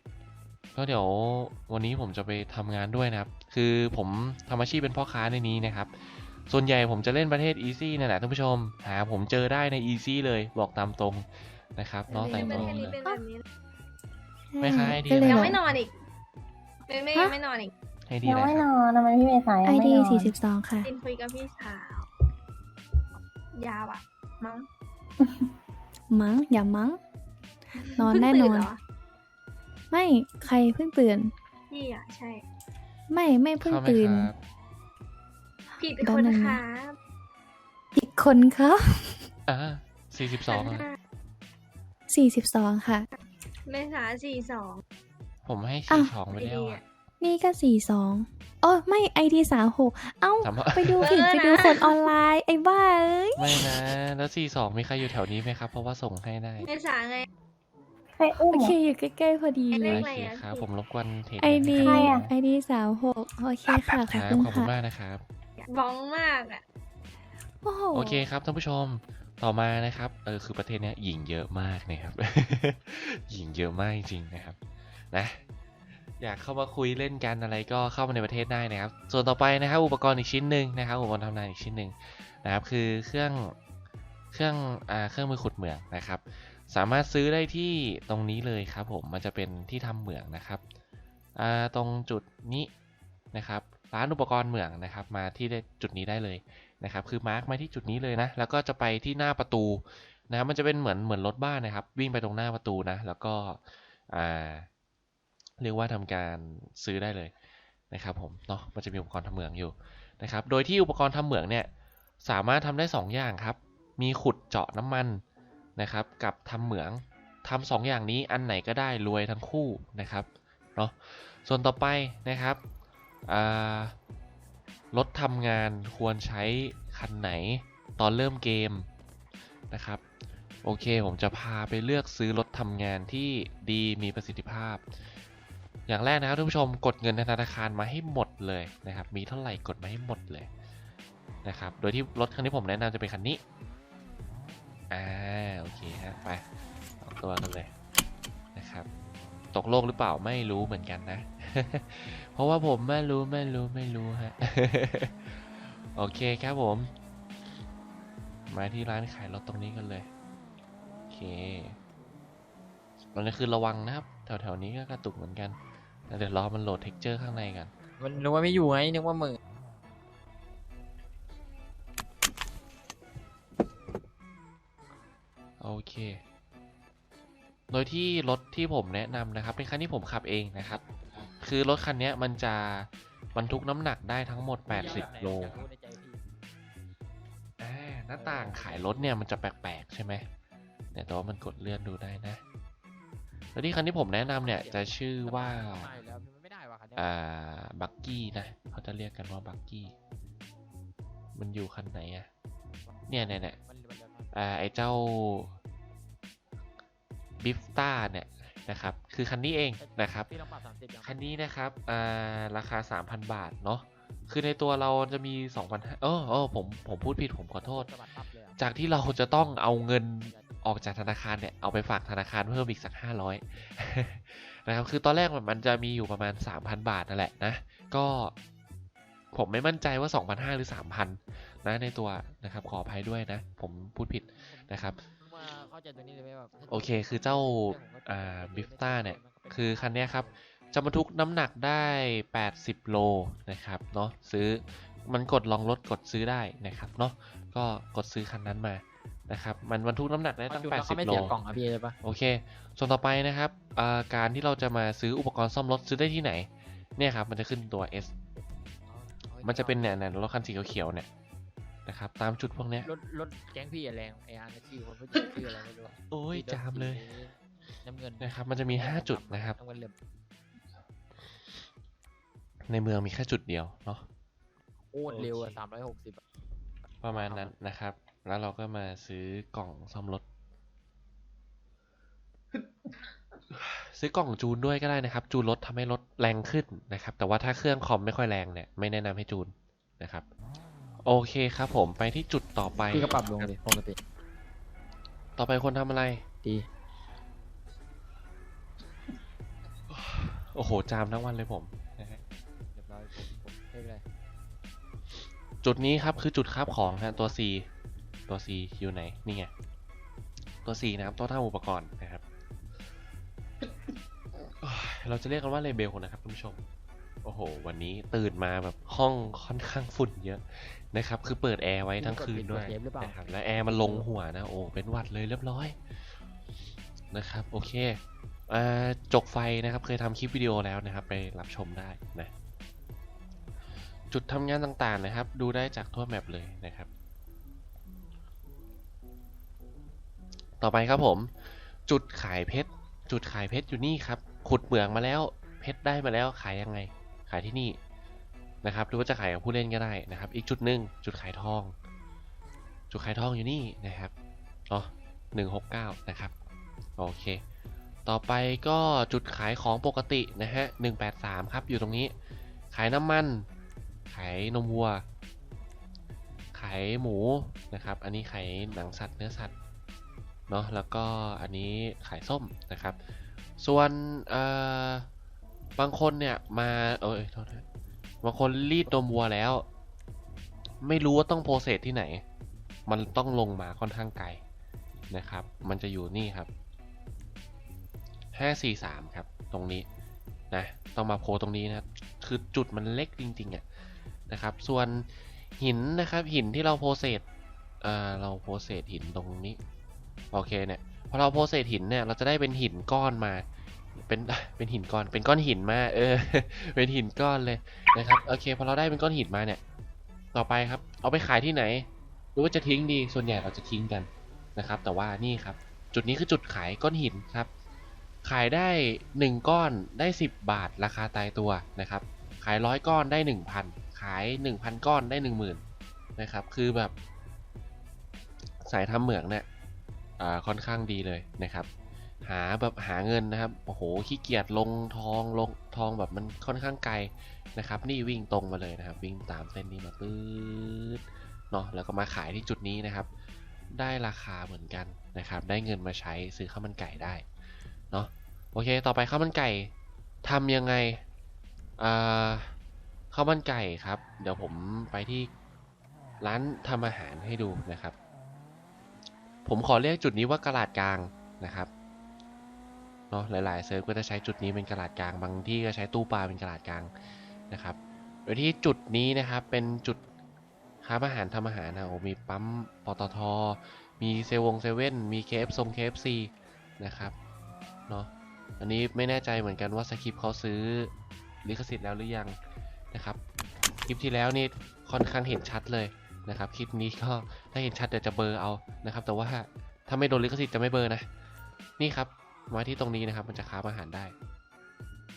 ก็เดี๋ยววันนี้ผมจะไปทำงานด้วยนะครับ คือผมทำอาชีพเป็นพ่อค้าในนี้นะครับ ส่วนใหญ่ผมจะเล่นประเทศ Easy นั่นแหละท่านผู้ชม หาผมเจอได้ใน Easy เลยบอกตามตรง นะครับเนาะแต่งประตัวเทศนี้เลยเป็นแบบนี้ไม่ค่ะไอเดียก็เลยยังแบบไม่นอนอีกเมย์ไม่ยังไม่นอนอีกให้ดียังนะไม่คนรับอนทำไมพี่เมย์สายยัไองไม่ดีนอนสี่สิบสองค่ะ ตินคุยกับพี่สาว ยาวอะ มั้งมั้งอย่ามั้ง นอนเพิ่งแน่นตื่อนเหรอไม่ใครเพิ่งตื่น พี่อะใช่ ไม่ไม่เพิ่งเข้าไหมตื่น ครับผิดแป๊บคนนึงคนะรับอีกคนครับอ่าสี่สิบสอง พันห้า สี่สิบสองค่ะ เมษาสี่สอง ผมให้อ้าสี่วสองไปไอแล้วเดียอะ นี่ก็สี่สองอ๋อไม่ไอดีสามหกเอ้าถามว่าไปดูผิดเออไปนะดูคนออนไลน์ ไอ้บ้าเอ้ยไม่นะ แล้วสี่สองมีใครอยู่แถวนี้ไหมครับ เพราะว่าส่งให้ได้เมษาไง ใครอุ้มโอเคอะ อยู่ใกล้ๆพอดีเลเลยขโออะไรเคอะครับพี่ผมรบกวนเทรดไอดีให้ใครนะอะ ไอดีสามหกโอเคค่ะคขอบรับคุณขอบคุณค่ะมากนะครับ บ้องมากอะ โอ้โห โอเคครับท่านผู้ชม ต่อมานะครับเออคือประเทศนี้หญิงเยอะมากนะครับ หญิงเยอะมากจริงนะครับนะอยากเข้ามาคุยเล่นกันอะไรก็เข้ามาในประเทศได้นะครับ ส่วนต่อไปนะครับอุปกรณ์อีกชิ้นหนึ่งนะครับอุปกรณ์ทำนายอีกชิ้นหนึ่งนะครับคือเครื่องเครื่องอ่าเครื่องมือขุดเหมืองนะครับ สามารถซื้อได้ที่ตรงนี้เลยครับผมมันจะเป็นที่ทำเหมืองนะครับอ่าตรงจุดนี้นะครับร้านอุปกรณ์เหมืองนะครับ มาที่ได้จุดนี้ได้เลย นะครับคือมาร์กมาที่จุดนี้เลยนะ แล้วก็จะไปที่หน้าประตูนะครับมันจะเป็นเหมือนเหมือนรถบ้านนะครับ วิ่งไปตรงหน้าประตูนะ แล้วก็อ่าเรียกว่าทำการซื้อได้เลยนะครับผมเนาะมันจะมีอุปกรณ์ทำเหมืองอยู่นะครับ โดยที่อุปกรณ์ทำเหมืองเนี่ยสามารถทำได้ 2 อย่างครับ มีขุดเจาะน้ำมันนะครับ กับทำเหมืองทำสองอย่างนี้อันไหนก็ได้รวยทั้งคู่นะครับเนาะส่วนต่อไปนะครับอ่า รถทำงานควรใช้คันไหนตอนเริ่มเกมนะครับ โอเคผมจะพาไปเลือกซื้อรถทำงานที่ดีมีประสิทธิภาพ อย่างแรกนะครับท่านผู้ชมกดเงินในธนาคารมาให้หมดเลยนะครับ มีเท่าไหร่กดมาให้หมดเลยนะครับ โดยที่รถคันที่ผมแนะนำจะเป็นคันนี้อ่าโอเคฮะไปออกตัวกันเลยนะครับ ตกโลกหรือเปล่าไม่รู้เหมือนกันนะ เพราะว่าผมไม่รู้ไม่รู้ไม่รู้ฮะ โอเคครับผม มาที่ร้านขายรถตรงนี้กันเลย โอเคตอนนี้คือระวังนะครับ แถวๆนี้ก็กระตุกเหมือนกันแต่เดี๋ยวรอมันโหลดเท็กเจอร์ข้างในกัน มันนึกว่าไม่อยู่ไงนึกว่ามือโอเค โดยที่รถที่ผมแนะนำนะครับ เป็นคันที่ผมขับเองนะครับ คือรถคันเนี้ยมันจะบรรทุกน้ำหนักได้ทั้งหมด 80 โลอยากรู้ในใจพี่อ่าหน้าต่างขายรถเนี่ยมันจะแปลกๆ ใช่ไหมเนี่ยแต่ว่ามันกดเลื่อนดูได้นะ แล้วที่คันที่ผมแนะนำเนี่ยจะชื่อว่าไม่แล้วมันไม่ได้ว่ะคันเนี้ยอ่าบักกี้นะเขาจะเรียกกันว่าบักกี้ มันอยู่คันไหนอะเนี่ยเนี่ยเนี่ยมันมันมันอ่าไอเจ้าบิฟต้าเนี่ยนะ ครับคือคันนี้เองนะครับพี่ต้องปรับสามสิบยังคันนี้นะครับอ่าราคา 3,000 บาทเนาะคือในตัวเราจะมี 2,500เออเออผมผมพูดผิดผมขอโทษสะบัดปั๊บเลยอะจากที่เราจะต้องเอาเงินออกจากธนาคารเนี่ย เอาไปฝากธนาคารเพิ่มอีกสัก 500 นะครับ คือตอนแรกมันจะมีอยู่ประมาณ 3,000 บาทนั่นแหละนะ ก็ผมไม่มั่นใจว่า 2,500 หรือ 3,000 นะในตัวนะครับ ขออภัยด้วยนะ ผมพูดผิดนะครับมา เข้าใจตรงนี้เลยไหมแบบโอเคคือเจ้าอ่าบิฟต้าเนี่ย คือคันเนี้ยครับ จะบรรทุกน้ำหนักได้ 80 โลนะครับเนาะซื้อมันกดลองรถกดซื้อได้นะครับเนาะก็กดซื้อคันนั้นมานะครับมันบรรทุกน้ำหนักได้ตั้งจูนแล้วเขาไม่80 โลเสียกล่องอะพี่เลยปะโอเค ส่วนต่อไปนะครับอ่าการที่เราจะมาซื้ออุปกรณ์ซ่อมรถซื้อได้ที่ไหน เนี่ยครับ มันจะขึ้นตัว S มันจะเป็นเนี่ยเนี่ยรถคันสีเขียวๆเนี่ย นะครับตามจุดพวกเนี้ยรถรถแก๊งพี่อะแรงไออาร์นะชื่อคนผู้หญิงชื่ออะไรไม่รู้อะโอ้ยพี่รถจามเลยสีน้ำเงินนะครับ มันจะมี5จุดนะครับ น้ำเงินเหลืองในเมืองมีแค่จุดเดียวเนาะโคตรเร็วอะสามร้อยหกสิบประมาณนั้นนะครับ แล้วเราก็มาซื้อกล่องซ่อมรถ ซื้อกล่องจูนด้วยก็ได้นะครับ จูนรถทำให้รถแรงขึ้นนะครับ แต่ว่าถ้าเครื่องคอมไม่ค่อยแรงเนี่ย ไม่แนะนำให้จูนนะครับ โอเคครับผมไปที่จุดต่อไป พี่ก็ปรับลงเลยปกติต่อไปคนทำอะไร ดีโอ้โห จามทั้งวันเลยผมนะฮะเรียบร้อยผมผมไม่เป็นไรจุดนี้ครับคือจุดคาบของฮะตัว C ตัว C อยู่ไหน นี่ไง ตัว C นะครับตัวทำอุปกรณ์นะครับ เราจะเรียกกันว่าเลเบลนะครับท่านผู้ชมโอ้โห วันนี้ตื่นมาแบบห้องค่อนข้างฝุ่นเยอะนะครับ คือเปิดแอร์ไว้ทั้งคืนด้วยเทปหรือเปล่านะครับ และแอร์มันลงหัวนะ โอ้ เป็นหวัดเลยเรียบร้อยนะครับ โอเคอ่าจกไฟนะครับ เคยทำคลิปวิดีโอแล้วนะครับ ไปรับชมได้นะ จุดทำงานต่างๆนะครับ ดูได้จากทั่วแมปเลยนะครับ ต่อไปครับผม จุดขายเพชร จุดขายเพชรอยู่นี่ครับ ขุดเหมืองมาแล้ว เพชรได้มาแล้วขายยังไง ขายที่นี่นะครับหรือว่าจะขายกับผู้เล่นก็ได้นะครับ อีกจุดหนึ่งจุดขายทอง จุดขายทองอยู่นี่นะครับเนาะหนึ่งหกเก้านะครับโอเค ต่อไปก็จุดขายของปกตินะฮะหนึ่งแปดสามครับอยู่ตรงนี้ ขายน้ำมัน ขายนมวัว ขายหมูนะครับ อันนี้ขายหนังสัตว์เนื้อสัตว์เนาะแล้วก็อันนี้ขายส้มนะครับ ส่วนเอ่อ บางคนเนี่ยมาเอยโทษนะบางคนรีดนมวัวแล้ว ไม่รู้ว่าต้องโปรเซสที่ไหน มันต้องลงมาค่อนข้างไกลนะครับ มันจะอยู่นี่ครับ 543 ครับ ตรงนี้นะต้องมาโพตรงนี้นะคือจุดมันเล็กจริงๆอะนะครับ ส่วนหินนะครับหินที่เราโพสเซสเอ่อเราโพสเซสหินตรงนี้โอเคเนี่ยพอเราโพสเซสหินเนี่ยเราจะได้เป็นหินก้อนมา เป็นเป็นหินก้อนเป็นก้อนหินมาเออ เป็นหินก้อนเลยนะครับโอเคพอเราได้เป็นก้อนหินมาเนี่ย ต่อไปครับ เอาไปขายที่ไหน หรือว่าจะทิ้งดีส่วนใหญ่เราจะทิ้งกันนะครับ แต่ว่านี่ครับ จุดนี้คือจุดขายก้อนหินครับ ขายได้ 1 ก้อนได้ 10 บาทราคาตายตัวนะครับ ขายร้อยก้อนได้ 1,000 ขาย 1,000 ก้อนได้ 10,000นะครับ คือแบบ สายทำเหมืองเนี่ยค่อนข้างดีเลยนะครับ หาแบบหาเงินนะครับ โอ้โห ขี้เกียจลงทองลงทองแบบมันค่อนข้างไกลนะครับ นี่วิ่งตรงมาเลยนะครับ วิ่งตามเส้นนี้มาปื๊ดเนาะ แล้วก็มาขายที่จุดนี้นะครับ ได้ราคาเหมือนกันนะครับ ได้เงินมาใช้ซื้อข้าวมันไก่ได้ เนาะ โอเค ต่อไปข้าวมันไก่ทำยังไงอ่าข้าวมันไก่ครับ เดี๋ยวผมไปที่ร้านทำอาหารให้ดูนะครับ ผมขอเรียกจุดนี้ว่ากระลาดกลางนะครับ เนาะหลายๆเซิร์ฟก็จะใช้จุดนี้เป็นกระลาดกลางบางที่ก็ใช้ตู้ปลาเป็นกระลาดกลางนะครับ โดยที่จุดนี้นะครับเป็นจุดค้าอาหารทำอาหารนะโอ้มีปั๊มปตท มีเซวงเซเว่นมีเคฟทรงเคฟซีนะครับเนาะอันนี้ไม่แน่ใจเหมือนกันว่าสคริปเขาซื้อลิขสิทธิ์แล้วหรือยังนะครับคลิปที่แล้วนี่ค่อนข้างเห็นชัดเลยนะครับคลิปนี้ก็ถ้าเห็นชัดเดี๋ยวจะเบลอเอานะครับ แต่ว่าถ้าไม่โดนลิขสิทธิ์จะไม่เบลอนะ นี่ครับ มาที่ตรงนี้นะครับ มันจะค้าอาหารได้